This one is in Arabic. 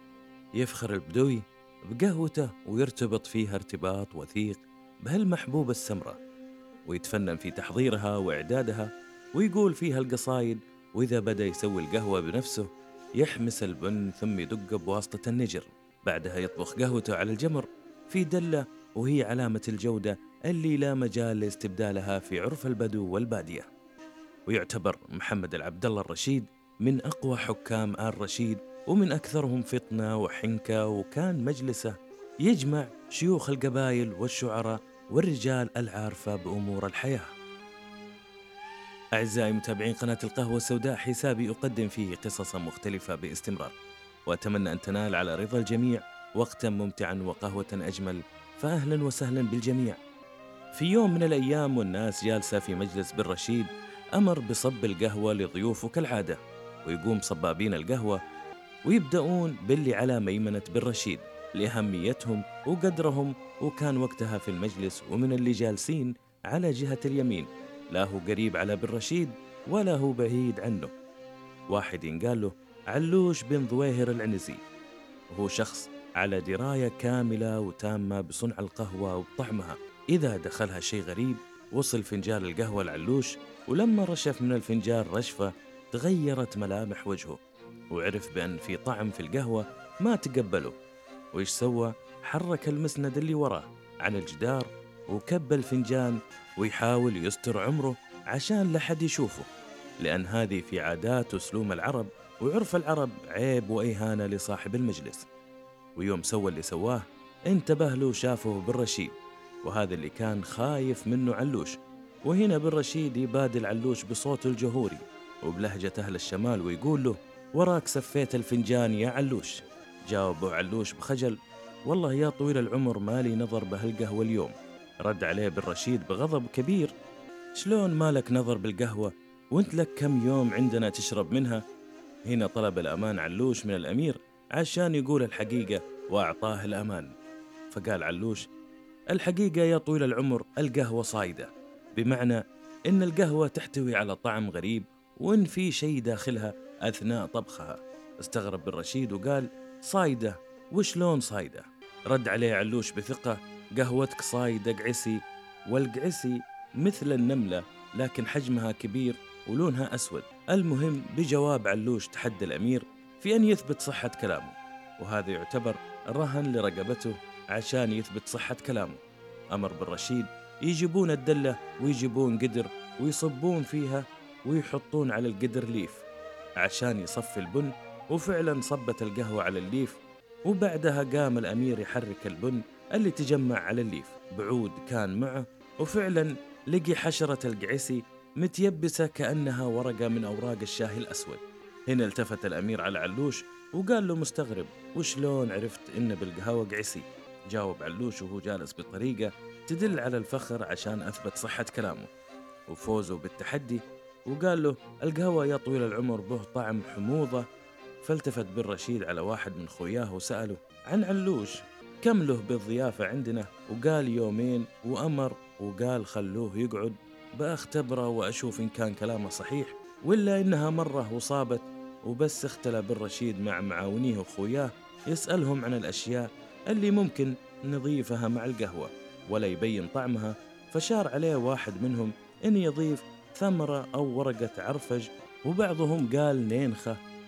يفخر البدوي بقهوته ويرتبط فيها ارتباط وثيق بهالمحبوبة السمرة ويتفنن في تحضيرها وإعدادها ويقول فيها القصايد وإذا بدأ يسوي القهوة بنفسه يحمس البن ثم يدق بواسطة النجر. بعدها يطبخ قهوته على الجمر في دلة وهي علامة الجودة اللي لا مجال لاستبدالها في عرف البدو والبادية. ويعتبر محمد العبد الله الرشيد من أقوى حكام آل رشيد ومن أكثرهم فطنة وحنكة وكان مجلسه يجمع شيوخ القبائل والشعراء والرجال العارفة بأمور الحياة. أعزائي متابعين قناة القهوة السوداء حسابي أقدم فيه قصصا مختلفة باستمرار. وأتمنى أن تنال على رضا الجميع وقتا ممتعا وقهوة أجمل. فأهلا وسهلا بالجميع. في يوم من الأيام والناس جالسة في مجلس بن رشيد أمر بصب القهوة لضيوفه كالعادة ويقوم صبابين القهوة ويبدأون باللي على ميمنة بن رشيد لأهميتهم وقدرهم وكان وقتها في المجلس ومن اللي جالسين على جهة اليمين. لا هو قريب على بن رشيد ولا هو بعيد عنه. واحد ينقال له علوش بن ظويهر العنزي. وهو شخص على دراية كاملة وتامة بصنع القهوة وبطعمها. إذا دخلها شيء غريب وصل فنجان القهوة العلوش ولما رشف من الفنجان رشفة تغيرت ملامح وجهه وعرف بأن في طعم في القهوة ما تقبله. وإيش سوى؟ حرك المسند اللي وراه عن الجدار وكب الفنجان ويحاول يستر عمره عشان لا حد يشوفه لأن هذه في عادات وسلوم العرب وعرف العرب عيب وإهانة لصاحب المجلس. ويوم سوى اللي سواه انتبه له وشافه بالرشيد وهذا اللي كان خايف منه علوش. وهنا بالرشيد يبادل علوش بصوته الجهوري. وبلهجة أهل الشمال ويقول له وراك سفيت الفنجان يا علوش. جاوبه علوش بخجل والله يا طويل العمر مالي نظر بهالقهوة اليوم. رد عليه بالرشيد بغضب كبير شلون مالك نظر بالقهوة؟ وانت لك كم يوم عندنا تشرب منها؟ هنا طلب الأمان علوش من الأمير عشان يقول الحقيقة وأعطاه الأمان. فقال علوش الحقيقة يا طويل العمر القهوة صايدة بمعنى إن القهوة تحتوي على طعم غريب وإن في شيء داخلها أثناء طبخها. استغرب بالرشيد وقال صايدة وشلون صايدة؟ رد عليه علوش بثقة قهوتك صايدة قعسي. والقعسي مثل النملة لكن حجمها كبير ولونها أسود. المهم بجواب علوش تحدى الأمير في أن يثبت صحة كلامه وهذا يعتبر رهن لرقبته عشان يثبت صحة كلامه. أمر بالرشيد يجيبون الدلة ويجيبون قدر ويصبون فيها ويحطون على القدر ليف عشان يصفي البن وفعلا صبت القهوة على الليف وبعدها قام الأمير يحرك البن اللي تجمع على الليف. بعود كان معه وفعلا لقي حشرة القعسي متيبسة كأنها ورقة من أوراق الشاي الأسود. هنا التفت الأمير على علوش وقال له مستغرب وشلون عرفت إن بالقهوة قعسي؟ جاوب علوش وهو جالس بطريقة تدل على الفخر عشان أثبت صحة كلامه. وفوزه بالتحدي وقال له القهوة يا طويل العمر به طعم حموضة. فالتفت بن رشيد على واحد من خوياه وسأله عن علوش. كم له بالضيافة عندنا؟ وقال يومين. وأمر وقال خلوه يقعد. بأختبره وأشوف إن كان كلامه صحيح ولا إنها مرة وصابت. وبس اختلى بن رشيد مع معاونيه وخوياه يسألهم عن الأشياء اللي ممكن نضيفها مع القهوة ولا يبين طعمها. فشار عليه واحد منهم إن يضيف ثمرة أو ورقة عرفج وبعضهم قال نينخة.